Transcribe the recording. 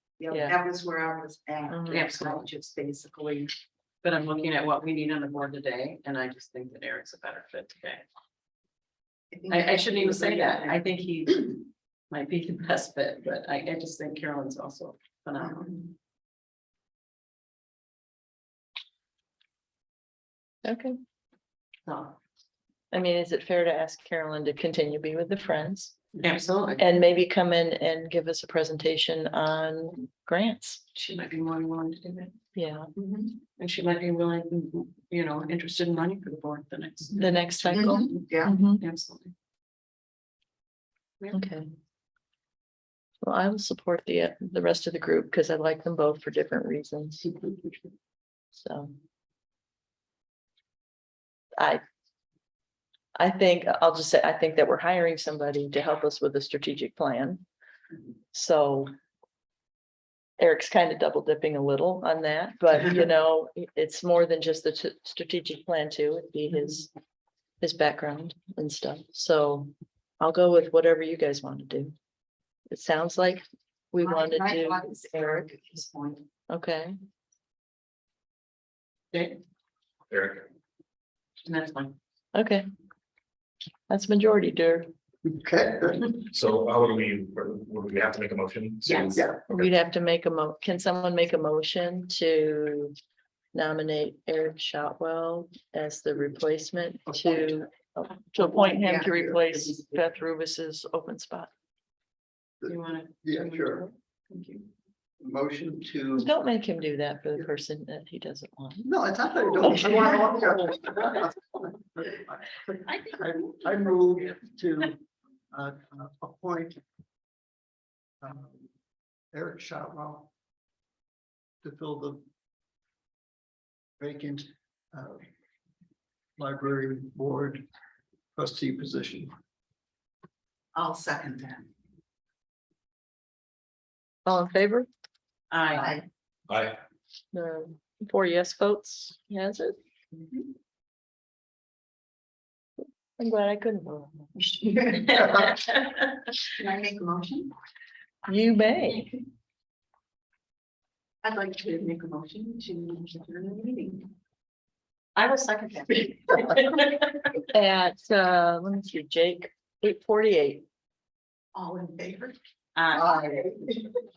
Yeah. Yeah, that was where I was at. Mm-hmm. Mhm. So absolutely. Just basically, But I'm looking at what we need on the board today, and I just think that Eric's a better fit today. think I, I shouldn't even say that. I I- think he might be the best fit, but I, I just think Carolyn's also phenomenal. um, Okay, So, I mean, is it fair to ask Carolyn to continue to be with the Friends absolutely. and maybe come in and give us a presentation on grants? She might be more than willing to do that. Yeah, And she might be willing, you know, interested in running for the board the next. the next cycle. Mm-hmm. Yeah, Mhm. Absolutely. Okay. Well, I will support the, uh, the rest of the group because I like them both for different reasons, so. I. I think, I'll just say, I think that we're hiring somebody to help us with the strategic plan. So. Eric's kind of double dipping a little on that, but you know, i- it's more than just the t- strategic plan too, it'd be his. His background and stuff, so I'll go with whatever you guys want to do. It sounds like we My- want to my do, thought is Eric at this point. okay, Okay, Eric, and that's fine. okay. That's majority, dear. Okay, good. so how would we, would we have to make a motion? to- Yes. yeah, Okay. We'd have to make a mo, can someone make a motion to nominate Eric Shotwell as the replacement to? Oh, To appoint him to Yeah. replace Beth Rubus's open spot. You wanna? yeah, sure. Thank you. Motion to, Don't make him do that for the person that he doesn't want. no, it's not that I don't. I wanna- Oh, I- I move to uh, uh, appoint um, Eric Shotwell to fill the vacant uh, library board trustee position. I'll second that. All in favor? Aye. I- Aye. The four yes votes, has it? I'm glad I couldn't. vote. Can I make a motion? You may. I'd like to make a motion to adjourn the meeting. I will second that. At, uh, let me see, Jake, eight forty-eight. All in favor? Aye. Aye.